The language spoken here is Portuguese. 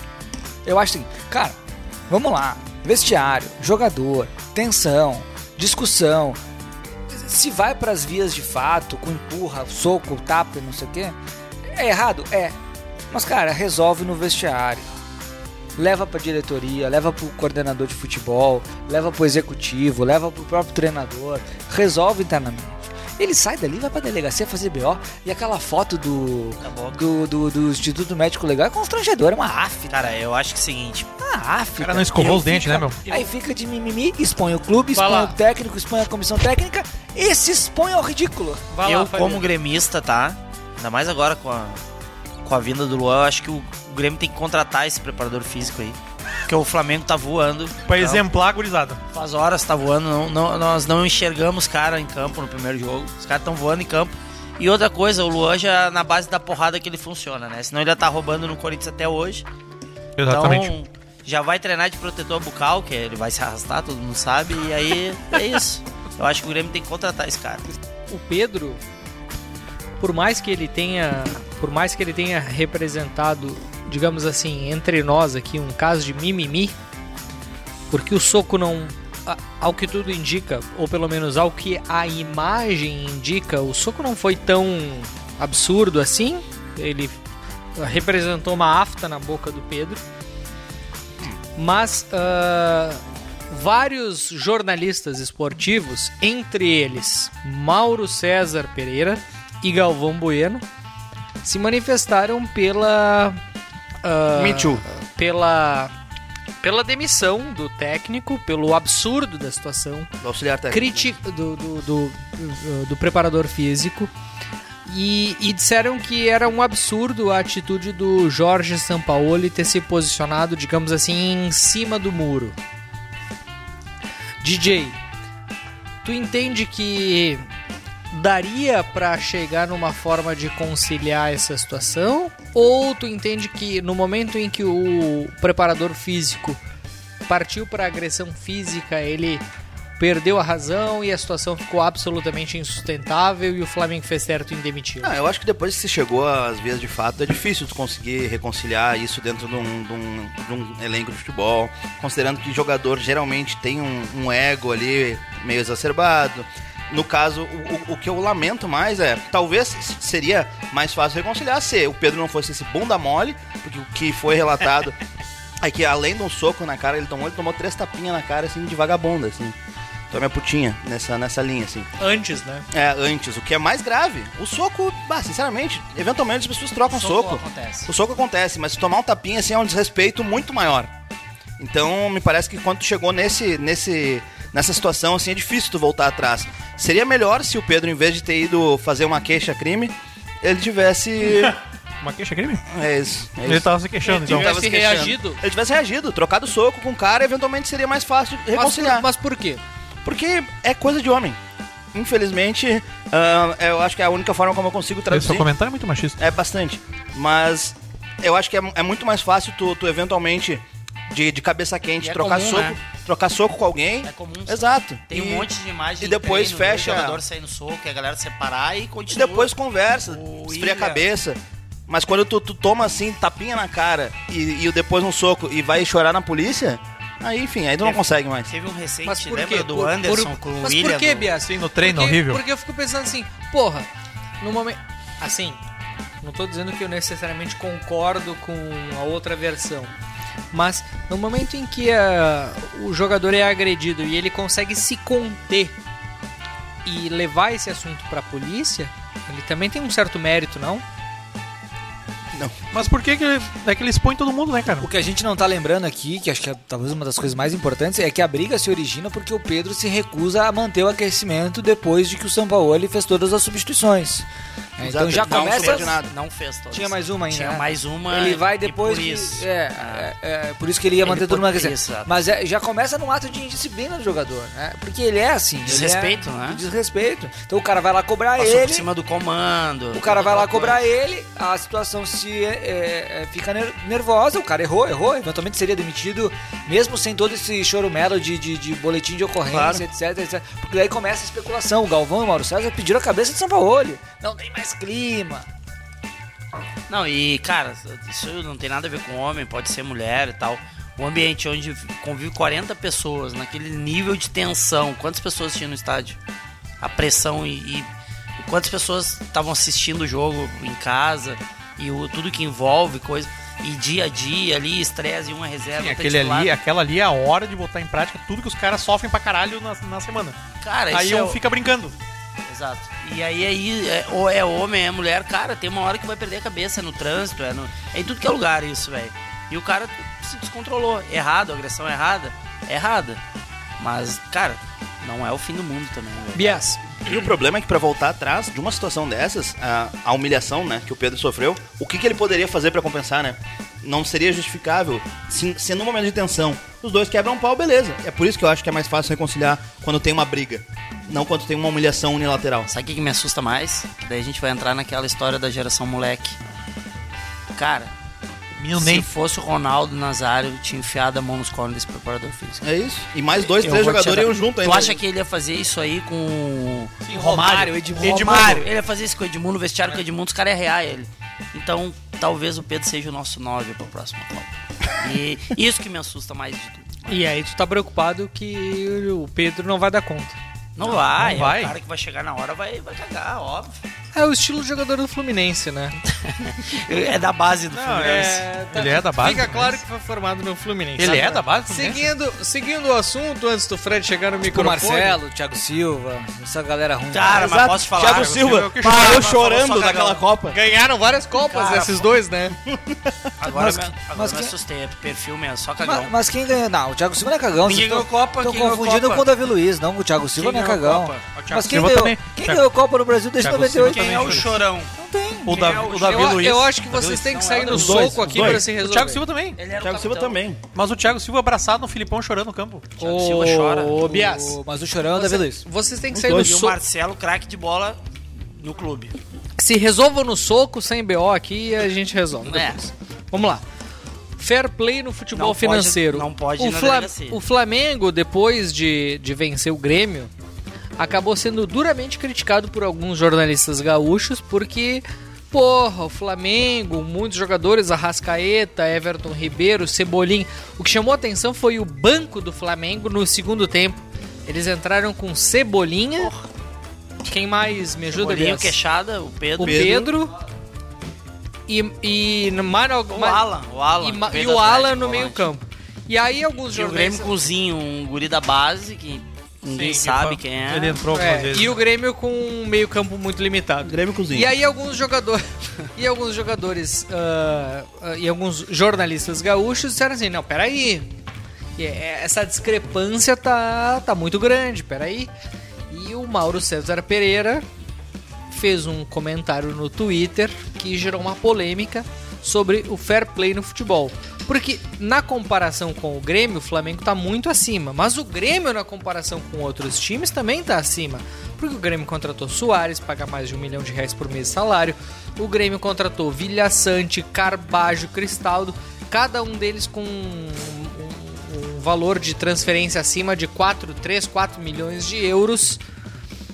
Eu acho o seguinte, cara, vamos lá, vestiário, jogador, tensão, discussão, se vai pras vias de fato, com empurra, soco, tapa e não sei o quê, é errado? É. Mas, cara, resolve no vestiário. Leva pra diretoria, leva pro coordenador de futebol, leva pro executivo, leva pro próprio treinador. Resolve internamente. Ele sai dali, vai pra delegacia fazer BO. E aquela foto do, do, do, do Instituto Médico Legal é constrangedora, é uma AF. Cara, eu acho que é o seguinte. Ah, AF. O cara não escovou os dentes, né, meu? Aí fica de mimimi, expõe o clube, expõe o técnico, expõe a comissão técnica e se expõe ao ridículo. eu, como gremista, tá? Ainda mais agora com a, com a vinda do Luan, eu acho que o, o Grêmio tem que contratar esse preparador físico aí. Porque o Flamengo tá voando. Pra exemplar a gurizada. Faz horas tá voando, não- não- nós não enxergamos cara em campo no primeiro jogo. Os caras estão voando em campo. E outra coisa, o Luan já na base da porrada que ele funciona, né? Senão ele já tá roubando no Corinthians até hoje. Exatamente. Então, já vai treinar de protetor bucal, que ele vai se arrastar, todo mundo sabe, e aí é isso. Eu acho que o Grêmio tem que contratar esse cara. o Pedro, por mais que ele tenha, por mais que ele tenha representado, digamos assim, entre nós aqui um caso de mimimi, porque o soco não, a- ao que tudo indica, ou pelo menos ao que a imagem indica, o soco não foi tão absurdo assim. Ele representou uma afta na boca do Pedro. Mas ah, vários jornalistas esportivos, entre eles Mauro César Pereira e Galvão Bueno, se manifestaram pela. ah, Me Too. Pela. Pela demissão do técnico, pelo absurdo da situação. Do auxiliar técnico. Criti do, do, do, do- do preparador físico. E, e disseram que era um absurdo a atitude do Jorge Sampaoli ter se posicionado, digamos assim, em cima do muro. DJ, tu entende que daria pra chegar numa forma de conciliar essa situação? Ou tu entende que no momento em que o preparador físico partiu pra agressão física, ele perdeu a razão e a situação ficou absolutamente insustentável e o Flamengo fez certo em demitir? Ah, eu acho que depois que você chegou às vias de fato, é difícil tu conseguir reconciliar isso dentro de um, de um- de um elenco de futebol, considerando que jogador geralmente tem um, um ego ali meio exacerbado. No caso, o, o- o que eu lamento mais é, talvez s- seria mais fácil reconciliar se o Pedro não fosse esse bunda mole, porque o que foi relatado é que além de um soco na cara que ele tomou, ele tomou três tapinhas na cara, assim, de vagabunda, assim. Então é minha putinha nessa, nessa linha, assim. Antes, né? É, antes, o que é mais grave. O soco, bah, sinceramente, eventualmente as pessoas trocam o soco. Soco acontece. O soco acontece, mas tomar um tapinha assim é um desrespeito muito maior. Então, me parece que quando tu chegou nesse, nesse, nessa situação, assim, é difícil tu voltar atrás. Seria melhor se o Pedro, em vez de ter ido fazer uma queixa-crime, ele tivesse... Uma queixa-crime? É isso. é Ele isso. tava se queixando, Ele então. tava tivesse se queixando. reagido. Ele tivesse reagido, trocado soco com o cara, eventualmente seria mais fácil reconciliar. Mas por, quê? Porque é coisa de homem. Infelizmente, ah, eu acho que é a única forma como eu consigo Esse traduzir. seu comentário é muito machista. É bastante. Mas eu acho que é, é muito mais fácil tu, tu eventualmente, de, de cabeça quente, E é trocar comum, soco. né? Trocar soco com alguém. É comum. Exato. Tem um E- monte de imagem E depois do treino, do fecha. jogador saindo soco, e a galera separar e E continua. depois conversa, esfria a Willian. cabeça. Mas quando tu, tu toma assim, tapinha na cara e, e depois um soco e vai chorar na polícia, aí enfim, aí tu não consegue mais. Teve um recente, Mas por lembra quê? do Por- Anderson por- com o Mas Willian? por que, do- Bias? Sim, Assim, no treino, porque, horrível. Porque eu fico pensando assim, porra, no momento... Assim, não tô dizendo que eu necessariamente concordo com a outra versão. Mas no momento em que ah, o jogador é agredido e ele consegue se conter e levar esse assunto pra polícia, ele também tem um certo mérito, não? Não. Mas por que, que ele, é que ele expõe todo mundo, né, cara? O que a gente não tá lembrando aqui, que acho que é talvez uma das coisas mais importantes, é que a briga se origina porque o Pedro se recusa a manter o aquecimento depois de que o Sampaoli fez todas as substituições. É, Então já não começa. Fez, nada. Não fez todos. Tinha mais uma ainda. Tinha né? mais uma. Ele vai e depois. Por de- isso. é, é, é, por isso que ele ia Ele manter todo por- mundo aquecendo. isso, exato. Mas é, já começa num ato de indisciplina do jogador, né? Porque ele é assim. ele é- Desrespeito, né? Desrespeito. Então o cara vai lá cobrar Passou ele. por cima do comando. O cara vai lá cobrar ele. ele, a situação se é, é, fica ner- nervosa, o cara errou, errou, eventualmente seria demitido, mesmo sem todo esse chorumelo de, de, de boletim de ocorrência, etc, etc. Porque daí começa a especulação. O Galvão e o Mauro César pediram a cabeça de São Paulo. Não tem mais clima. Não, e cara, isso não tem nada a ver com homem, pode ser mulher e tal. O ambiente onde convive 40 pessoas, naquele nível de tensão, quantas pessoas tinha no estádio? A pressão e, e quantas pessoas estavam assistindo o jogo em casa e o, tudo que envolve coisa. E dia a dia ali, estresse, uma reserva. tá Sim, outra aquele titular. ali, aquela ali é a hora de botar em prática tudo que os caras sofrem pra caralho na, na semana. Cara, isso Aí é um o- fica brincando. Exato. E aí, aí é, ou é homem, é mulher, cara, tem uma hora que vai perder a cabeça, é no trânsito, é, no, é em tudo que é lugar isso, velho. E o cara se descontrolou. Errado, agressão é errada, errada. Mas, cara, não é o fim do mundo também, velho. Bias. E o problema é que pra voltar atrás de uma situação dessas, a, a humilhação, né, que o Pedro sofreu, o que, que ele poderia fazer pra compensar, né? Não seria justificável se, se num momento de tensão os dois quebram um pau, beleza. É por isso que eu acho que é mais fácil reconciliar quando tem uma briga, não quando tem uma humilhação unilateral. Sabe o que que me assusta mais? Que daí a gente vai entrar naquela história da geração moleque. Cara, se fosse o Ronaldo Nazário, tinha enfiado a mão nos cornos desse preparador físico. É isso. E mais dois, Eu três vou te jogadores dar- iam junto tu ainda. Tu acha que ele ia fazer isso aí com. Sim, Romário, Edmundo. Edmundo. Romário. Ele ia fazer isso com o Edmundo no vestiário, com o Edmundo, os caras iam rear ele. Então, talvez o Pedro seja o nosso 9 pra próxima Copa. E isso que me assusta mais de tudo. E aí tu tá preocupado que o Pedro não vai dar conta. Não, vai, é o cara que vai chegar na hora vai, vai cagar, óbvio. É o estilo de jogador do Fluminense, né? é da base do Fluminense. Ele é da base Fica do claro que foi formado no Fluminense. Ele é da base do Fluminense? Seguindo, seguindo o assunto, antes do Fred chegar no O microfone... Marcelo, Thiago Silva, essa galera ruim. Tá, Cara, mas posso falar, Thiago Silva, Ah, parou chorando daquela Copa. é Ganharam várias Copas, Cara, esses dois, né? Agora, Mas me, que- agora mas me que- assustei. É perfil mesmo, só cagão. Mas, mas quem ganhou? Não, o Thiago Silva não é cagão. Ninguém vocês tão- ganhou Copa, tão quem ganhou confundindo Copa? com o Davi Luiz. Não, o Thiago Silva Quem não é ganhou cagão. Copa? O Thiago Mas quem Silva ganhou, também. quem Thiago- ganhou a Copa no Brasil desde Thiago 98? Silva Quem é o chorão? É O Davi, o Davi eu, Luiz. eu acho que Davi vocês Luiz. têm que Não, sair é no dos soco dois, aqui dos dois. pra se resolver. O Thiago Silva também. Ele era o Thiago Silva capitão. também. Mas o Thiago Silva abraçado no Filipão chorando no campo. Ô, Silva chora. ô, Bias, Mas o chorão é o Davi Luiz. vocês, vocês têm que sair no E o soco. Marcelo, craque de bola no clube. Se resolvam no soco, sem BO aqui, e a gente resolve. É. depois. Vamos lá. Fair play no futebol Não pode- financeiro. não pode ir o, na Fla- delegacia. o Flamengo, depois de, de vencer o Grêmio, acabou sendo duramente criticado por alguns jornalistas gaúchos, porque, porra, o Flamengo, muitos jogadores, Arrascaeta, Everton Ribeiro, Cebolinha. O que chamou atenção foi o banco do Flamengo no segundo tempo. Eles entraram com Cebolinha. Quem mais me ajuda, Bolinho Elias? queixada, o Pedro. o Pedro e, e no Mano, O Ma- Alan, o Alan. e, Ma- veio e do o Atlético, Alan no meio volante. campo. E aí alguns E o Grêmio jornalistas... com o Zinho, um guri da base, que ninguém que sabe foi- quem é. Ele entrou algumas É, vezes. e o Grêmio com um meio campo muito limitado. Grêmio cozinha. E aí alguns jogadores e alguns jogadores ah, ah, e alguns jornalistas gaúchos disseram assim, não, peraí, E é- essa discrepância tá, tá muito grande, peraí. E o Mauro César Pereira fez um comentário no Twitter que gerou uma polêmica sobre o fair play no futebol. Porque na comparação com o Grêmio, o Flamengo tá muito acima, mas o Grêmio na comparação com outros times também tá acima. Porque o Grêmio contratou Soares, paga mais de um milhão de reais por mês de salário. O Grêmio contratou Vilha Sante, Carbajo, Cristaldo, cada um deles com um, um valor de transferência acima de 4, 3, 4 milhões de euros.